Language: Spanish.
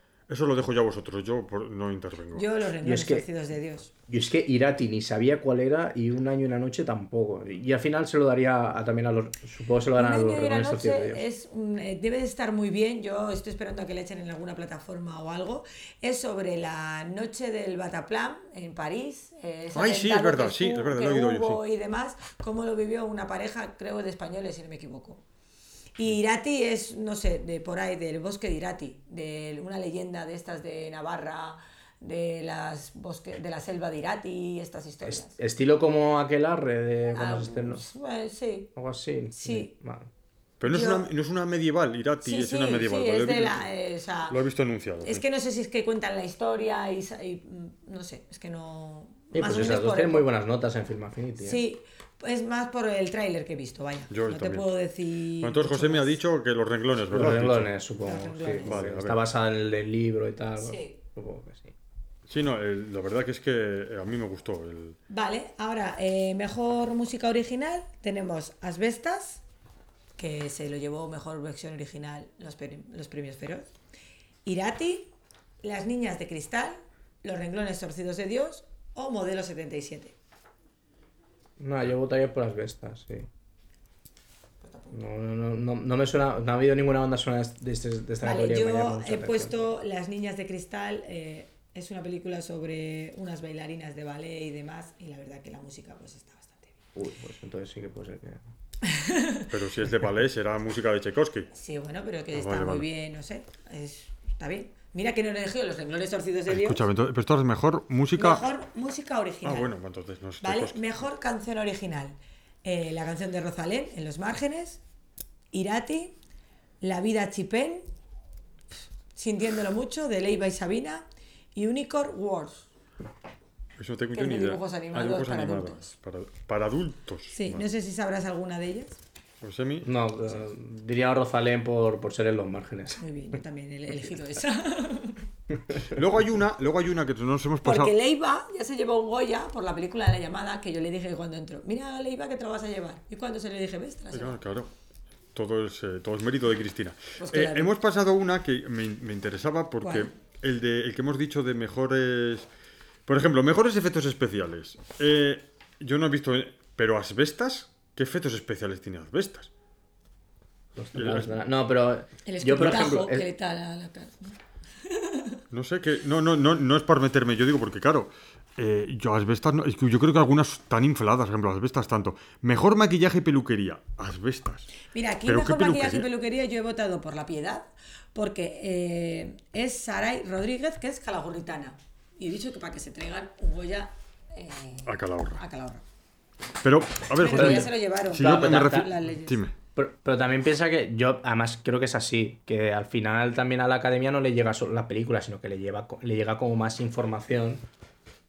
Eso lo dejo ya a vosotros, yo por- no intervengo. Yo Los renglones que- torcidos de Dios. Yo es que Irati ni sabía cuál era y un año y una noche tampoco. Y al final se lo daría a- también a los. Supongo que se lo darán a los y Torcidos de noche Dios. es, eh, debe de estar muy bien. Yo estoy esperando a que le echen en alguna plataforma o algo. Es sobre la noche del Bataclan en París. eh, Ay, sí, es verdad, que sí, es verdad, que lo he oído yo, hubo y demás. Cómo lo vivió una pareja, creo, de españoles, si no me equivoco. Y Irati es, no sé, de por ahí, del bosque de Irati, de una leyenda de estas de Navarra, de las bosque, de la selva de Irati y estas historias. Es- estilo como aquel arre de cuando Ah, se estrenó. eh, sí. Algo así. Sí. Vale. Pero no es, una, no es una medieval, Irati Sí, es sí, una medieval. sí, lo, he es de visto- la, eh, o sea, lo he visto anunciado. Es sí. que no sé si es que cuentan la historia y, mm, no sé, es que no. Y más pues esas dos tienen muy buenas notas en Film Affinity. ¿eh? Es más por el tráiler que he visto, vaya. Yo no te puedo decir. Bueno, entonces José me ha dicho que los renglones, Los ¿verdad? Renglones, supongo. Los sí. renglones. Vale, a Está ver. basada en el, libro y tal. Sí. Supongo que sí. Sí, no, el- la verdad que es que eh, a mí me gustó. El... Vale, ahora, eh, mejor música original tenemos Asbestas, que se lo llevó mejor versión original los, los premios Feroz. Irati, Las Niñas de Cristal, Los Renglones Torcidos de Dios o Modelo 77. No, yo votaría por las bestas, sí. No, no, no, no, no me suena, no ha habido ninguna banda sonora de, este- de esta Vale, yo he puesto Las Niñas de Cristal. eh, es una película sobre unas bailarinas de ballet y demás. Y la verdad que la música pues está bastante bien. Uy, pues entonces sí que puede ser que. Pero si es de ballet, será música de Tchaikovsky. Sí, bueno, pero que Ah, está vale, muy vale. bien, no sé. es- está bien. Mira que no he elegido los renglones torcidos de Dios. Escúchame, pero esto es mejor música. Mejor música original. Ah, bueno, pues entonces no ¿Vale? Mejor canción original. Eh, la canción de Rosalén, En los márgenes. Irati. La vida chipén. Sintiéndolo mucho, de Leiva y Sabina. Y Unicorn Wars. Eso tengo que yo ni de idea. dibujos Ah, animados dibujos para animados. adultos. Para, para adultos. Sí, Vale. no sé si sabrás alguna de ellas. No, eh, diría a Rosalén por, por ser en los márgenes. Muy bien, yo también he elegido esa. Luego hay una, luego hay una que nos hemos pasado. Porque Leiva ya se llevó un Goya por la película de La Llamada, que yo le dije cuando entró, mira Leiva que te lo vas a llevar. Y cuando se le dije, ves, te la Claro, llevado". claro. Todo es, eh, todo es mérito de Cristina. Pues Eh, hemos pasado una que me, me interesaba porque ¿Cuál? el, de, el que hemos dicho de mejores... Por ejemplo, mejores efectos especiales. Eh, yo no he visto... Pero Asbestas, ¿qué efectos especiales tiene Asbestas? Las- No, pero El yo, por ejemplo, que le la cara. No sé qué... No, no, no, no es para meterme, yo digo porque claro... eh, yo Asbestas, no- es que yo creo que algunas están infladas, por ejemplo, Asbestas tanto. Mejor maquillaje y peluquería, Asbestas. Mira, aquí mejor maquillaje y peluquería. peluquería yo he votado por La Piedad, porque eh, es Saray Rodríguez, que es calagurritana. Y he dicho que para que se traigan un Goya eh, A Calahorra. a Calahorra. Pero, a ver, Pero José, ya se lo llevaron. si Claro, yo me refiero... Dime. pero, pero también piensa que yo, además creo que es así, que al final también a la academia no le llega solo la película, sino que le, lleva, le llega como más información.